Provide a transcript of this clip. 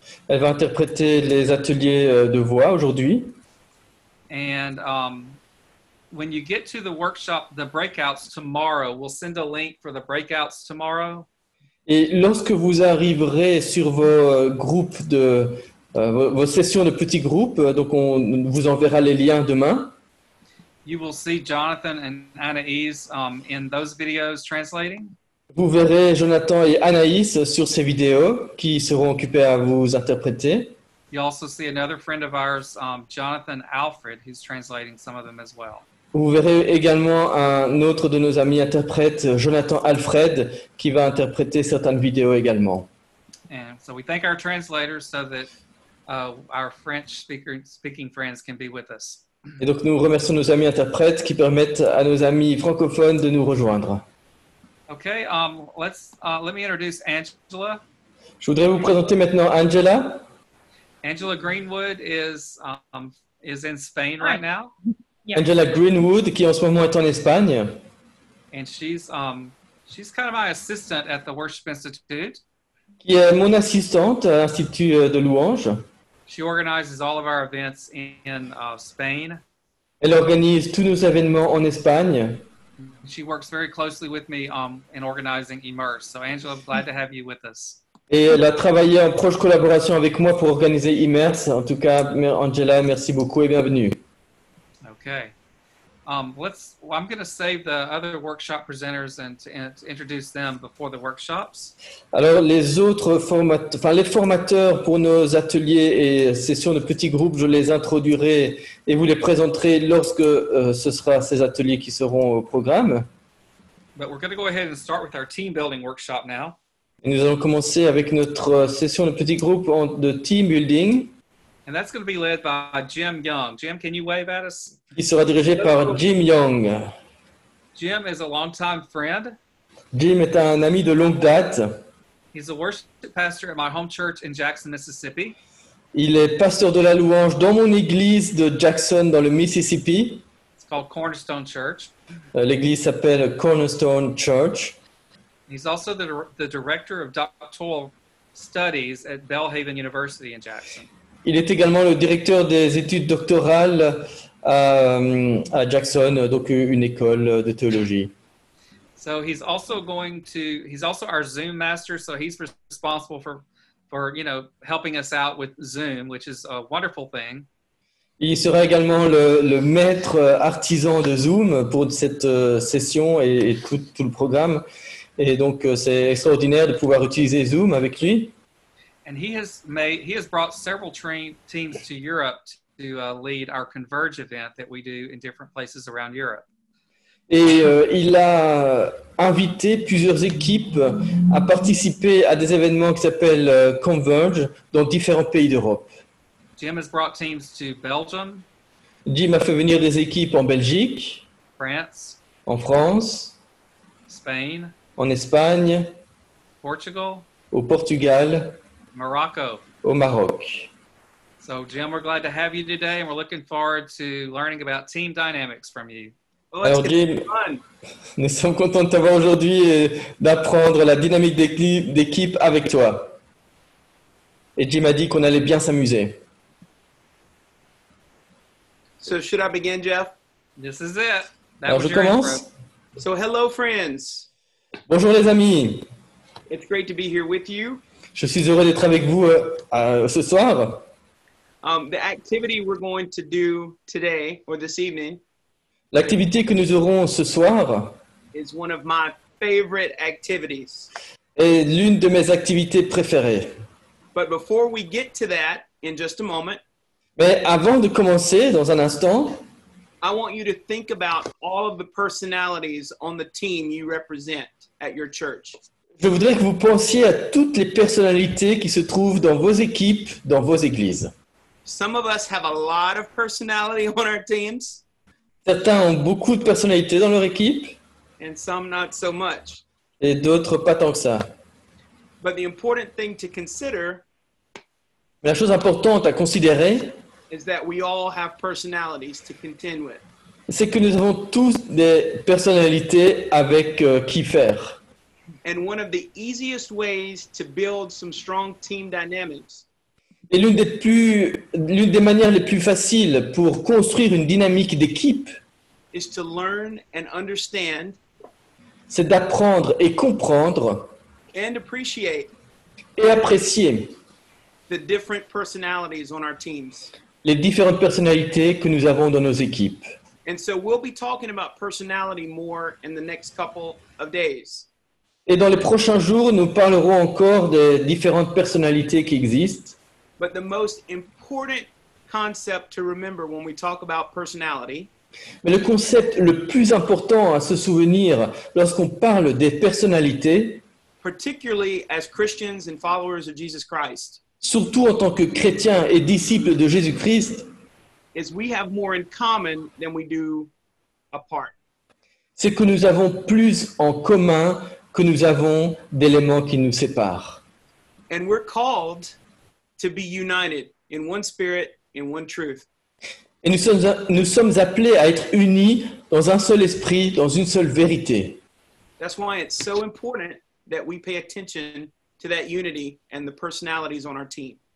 Elle va interpréter les ateliers euh, de voix aujourd'hui. And um, when you get to the workshop, the breakouts tomorrow, we'll send a link for the breakouts tomorrow. Et lorsque vous arriverez sur vos euh, groupes de vos, vos sessions de petits groupes, euh, donc on vous enverra les liens demain. You will see Jonathan and Anaïs um, in those videos translating. Vous verrez Jonathan et Anaïs sur ces vidéos qui seront occupés à vous interpréter. You also see another friend of ours, um, Jonathan Alfred, who's translating some of them as well. Vous verrez également un autre de nos amis interprètes, Jonathan Alfred, qui va interpréter certaines vidéos également. And so we thank our translators so that our French speaker, speaking friends can be with us. Et donc nous remercions nos amis interprètes qui permettent à nos amis francophones de nous rejoindre. Okay, um, let's uh, let me introduce Angela. Je voudrais vous présenter maintenant Angela. Angela Greenwood is um, is in Spain right now. Angela Greenwood, qui en ce moment est en Espagne. and she's um, she's kind of my assistant at the Worship Institute. qui est mon assistante à l'Institut euh, de louange. She organizes all of our events in, uh, Spain. Elle organise tous nos événements en Espagne. She works very closely with me um, in organizing Immerse. So, Angela, I'm glad to have you with us. Et elle a travaillé en proche collaboration avec moi pour organiser Immerse. En tout cas, Angela, merci beaucoup et bienvenue. Okay. Um, let's. Well, I'm going to save the other workshop presenters and to, and to introduce them before the workshops. Alors, les autres formateurs, enfin, les formateurs pour nos ateliers et sessions de petits groupes, je les introduirai et vous les présenterai lorsque euh, ce sera ces ateliers qui seront au programme. But we're going to go ahead and start with our team building workshop now. Et nous allons commencer avec notre euh, session de petits groupes de team building And that's going to be led by Jim Young. Jim, can you wave at us? qui sera dirigée par Jim Young. Jim is a longtime friend. Jim est un ami de longue date. He's a worship pastor at my home church in Jackson, Mississippi. Il est pasteur de la louange dans mon église de Jackson, dans le Mississippi. It's called Cornerstone Church. Euh, L'église s'appelle Cornerstone Church. He's also the, the director of doctoral studies at Belhaven University in Jackson. Il est également le directeur des études doctorales à, à Jackson, donc une école de théologie. So he's also going to he's also our Zoom master, so he's responsible for for you know helping us out with Zoom, which is a wonderful thing. Il sera également le, le maître artisan de Zoom pour cette euh, session et, et tout, tout le programme. Et donc, euh, c'est extraordinaire de pouvoir utiliser Zoom avec lui. And he has made he has brought several train teams to Europe to uh, lead our Converge event that we do in different places around Europe. Et euh, il a invité plusieurs équipes à participer à des événements qui s'appellent euh, Converge dans différents pays d'Europe. Jim has brought teams to Belgium, Jim a fait venir des équipes en Belgique, France, en France, Spain, en Espagne, Portugal, au Portugal, Morocco. au Maroc. So Jim, we're glad to have you today, and we're looking forward to learning about team dynamics from you. Well, Alors Jim, nous sommes contents de t'avoir aujourd'hui et d'apprendre la dynamique d'équipe avec toi. Et Jim a dit qu'on allait bien s'amuser. So should I begin, Jeff? This is it. That Alors je commence. So hello, friends. Bonjour les amis, It's great to be here with you. Je suis heureux d'être avec vous euh, euh, ce soir. Um, the activity we're going to do today or this evening L'activité que nous aurons ce soir is one of my favorite activities. est l'une de mes activités préférées. But before we get to that, in just a moment, Mais avant de commencer, dans un instant, I want you to think about all of the personalities on the team you represent at your church. Je voudrais que vous pensiez à toutes les personnalités qui se trouvent dans vos équipes, dans vos églises. Some of us have a lot of personality on our teams, Certains ont beaucoup de personnalités dans leur équipe and some not so much. et d'autres pas tant que ça. But the important thing to consider Mais la chose importante à considérer, is that we all have personalities to contend with. c'est que nous avons tous des personnalités avec euh, qui faire. Et l'une des, plus, l'une des manières les plus faciles pour construire une dynamique d'équipe, is to learn and understand c'est d'apprendre et comprendre and appreciate et apprécier the different personalities on our teams. les différentes personnalités que nous avons dans nos équipes. And so we'll be talking about personality more in the next couple of days. Et dans les prochains jours, nous parlerons encore des différentes personnalités qui existent. But the most important concept to remember when we talk about personality Mais le concept le plus important à se souvenir lorsqu'on parle des personnalités, particularly as Christians and followers of Jesus Christ, surtout en tant que chrétiens et disciples de Jésus-Christ, is we have more in common than we do apart. c'est que nous avons plus en commun que nous avons d'éléments qui nous séparent. And we're called to be united in one spirit, in one truth. Et nous sommes, nous sommes appelés à être unis dans un seul esprit, dans une seule vérité. That's why it's so important that we pay attention to that unity and the personalities on our team.